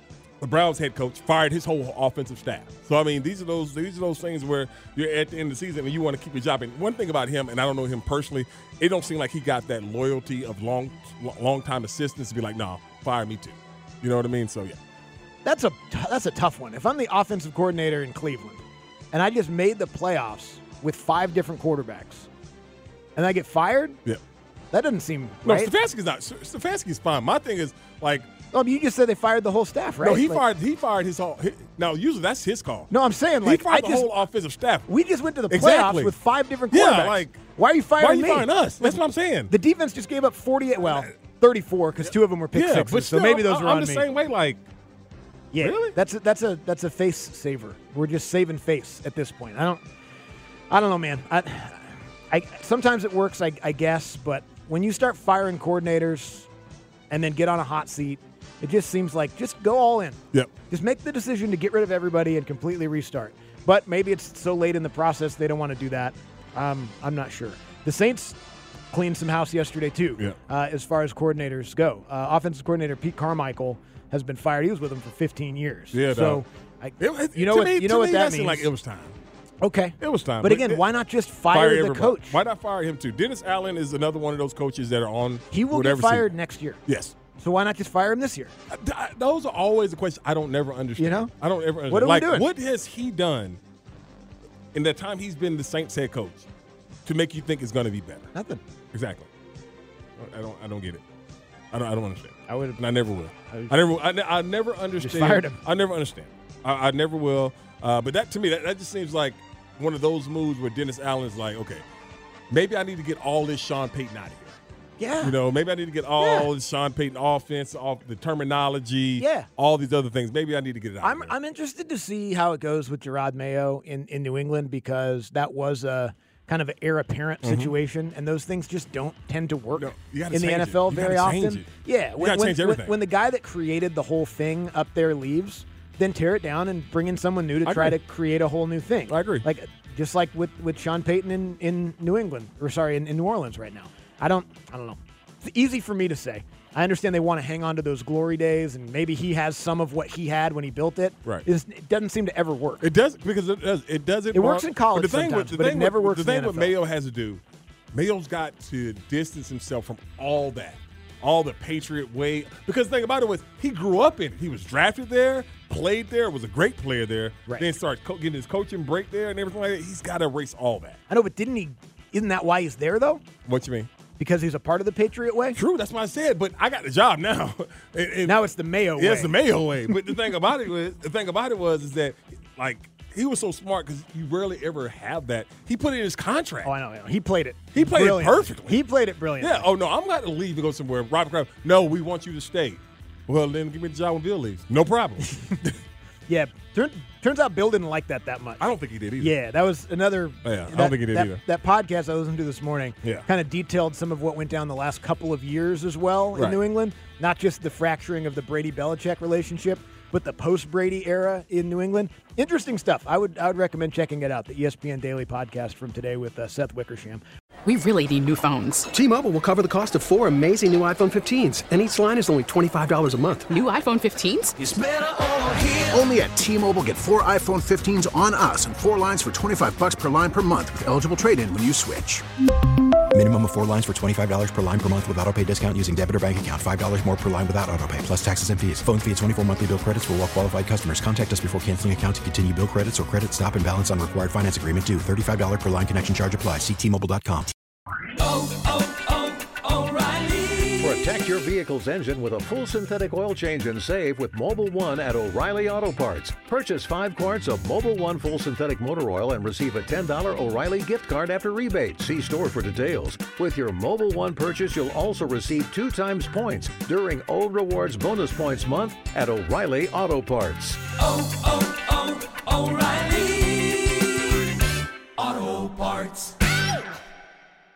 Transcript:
the Browns head coach, fired his whole offensive staff. So I mean, these are those these are those things where you're at the end of the season and you want to keep your job. And one thing about him, and I don't know him personally, it don't seem like he got that loyalty of long long time assistants to be like, nah, fire me too. You know what I mean? So yeah. That's a that's a tough one. If I'm the offensive coordinator in Cleveland, and I just made the playoffs with five different quarterbacks, and I get fired, Yeah. that doesn't seem No, right. Stefanski's not. Stefanski's fine. My thing is like, Oh, but you just said they fired the whole staff, right? no, he Like- fired. He fired his whole. He, now, usually that's his call. No, I'm saying he like I fired the just whole offensive staff. we just went to the playoffs Exactly. with five different Yeah, quarterbacks. like, why are you firing Why are you me? firing us? That's what I'm saying. The defense just gave up 48. Well, 34 because two of them were pick yeah, sixes. but so still, maybe those I'm, were I'm on the me. same way. Like, Yeah, Really? That's a, that's a that's a face saver. We're just saving face at this point. I don't I don't know, man. I, I sometimes it works, I, I guess, but when you start firing coordinators and then get on a hot seat, it just seems like just go all in. Yep. Just make the decision to get rid of everybody and completely restart. But maybe it's so late in the process they don't want to do that. Um, I'm not sure. The Saints cleaned some house yesterday too, Yeah. uh, as far as coordinators go. Uh, offensive coordinator Pete Carmichael has been fired. He was with them for 15 years. Yeah, so dog. I, it, it- you know to what me- you know to what me, that seemed means. Like it was time. okay, It was time. But, again, it- why not just fire, the everybody. coach? Why not fire him too? Dennis Allen is another one of those coaches that are on. He will get whatever fired season. next year. Yes. So why not just fire him this year? Uh, th- I- Those are always the questions I don't never understand. You know? I don't ever. Understand. What are we like, doing? What has he done in the time he's been the Saints head coach to make you think it's going to be better? Nothing. Exactly. I don't. I don't get it. I don't. I don't understand. I would've- And I never will. I I, would've- never. I, ne- I never understand. fired him. I never understand. I, I never will. Uh, but that to me, that, that just seems like one of those moves where Dennis Allen's like, okay, maybe I need to get all this Sean Payton out of here. Yeah. You know, maybe I need to get all Yeah. the Sean Payton offense, off the terminology, Yeah. all these other things. Maybe I need to get it out. I'm of here. I'm interested to see how it goes with Gerard Mayo in, in New England because that was a kind of an heir apparent situation, and those things just don't tend to work Mm-hmm. No, you in gotta the change it. NFL You very gotta change often. it. Yeah, You gotta change when, everything. when the guy that created the whole thing up there leaves, then tear it down and bring in someone new to I try agree. to create a whole new thing. I agree. Like just like with with Sean Payton in in New England or sorry in, in New Orleans right now. I don't I don't know. It's easy for me to say. I understand they want to hang on to those glory days, and maybe he has some of what he had when he built it. Right. It's- it doesn't seem to ever work. It does because it does. It doesn't. It works bother- in college but the thing sometimes, with, the but it thing never with, works in The the thing what NFL. Mayo has to do, Mayo's got to distance himself from all that, all the Patriot way. Because the thing about it was, he grew up in it. He was drafted there, played there, was a great player there. Right. Then started co- getting his coaching break there and everything like that. He's got to erase all that. I know, but didn't he? Isn't that why he's there though? What you mean? Because he's a part of the Patriot way. True, that's what I said. But I got the job now. And- and- Now it's the Mayo Yeah, way. it's the Mayo way. But the thing about it was, the thing about it was, is that like he was so smart because you rarely ever have that. He put it in his contract. Oh, I know. I know. He played it. He played it brilliantly. perfectly. He played it brilliantly. yeah. Oh no, I'm going to leave and go somewhere. Robert Kraft. No, we want you to stay. Well, then give me the job when Bill leaves. No problem. Yeah. Turn, turns out Bill didn't like that that much. I don't think he did either. Oh, Yeah, that was another. Yeah, I don't that- think he did that, either. That podcast I listened to this morning Yeah. kind of detailed some of what went down the last couple of years as well Right. in New England. Not just the fracturing of the Brady Belichick relationship, but the post Brady era in New England. Interesting stuff. I would I would recommend checking it out. The E ESPN Daily podcast from today with uh, Seth Wickersham. We really need new phones. T-Mobile will cover the cost of four amazing new iPhone 15s, and each line is only $25 a month. New iPhone 15s? It's better over here. Only at T-Mobile, get four iPhone 15s on us and four lines for 25 bucks per line per month with eligible trade-in when you switch. Minimum of four lines for $25 per line per month with auto pay discount using debit or bank account. $5 more per line without auto pay, plus taxes and fees. Phone fee at 24 monthly bill credits for all qualified customers. Contact us before canceling account to continue bill credits or credit stop and balance on required finance agreement due. $35 per line connection charge apply. Ctmobile.com. Protect your vehicle's engine with a full synthetic oil change and save with Mobile One at O'Reilly Auto Parts. Purchase five quarts of Mobile One full synthetic motor oil and receive a $10 O'Reilly gift card after rebate. See store for details. With your Mobile One purchase, you'll also receive two times points during Old Rewards Bonus Points Month at O'Reilly Auto Parts.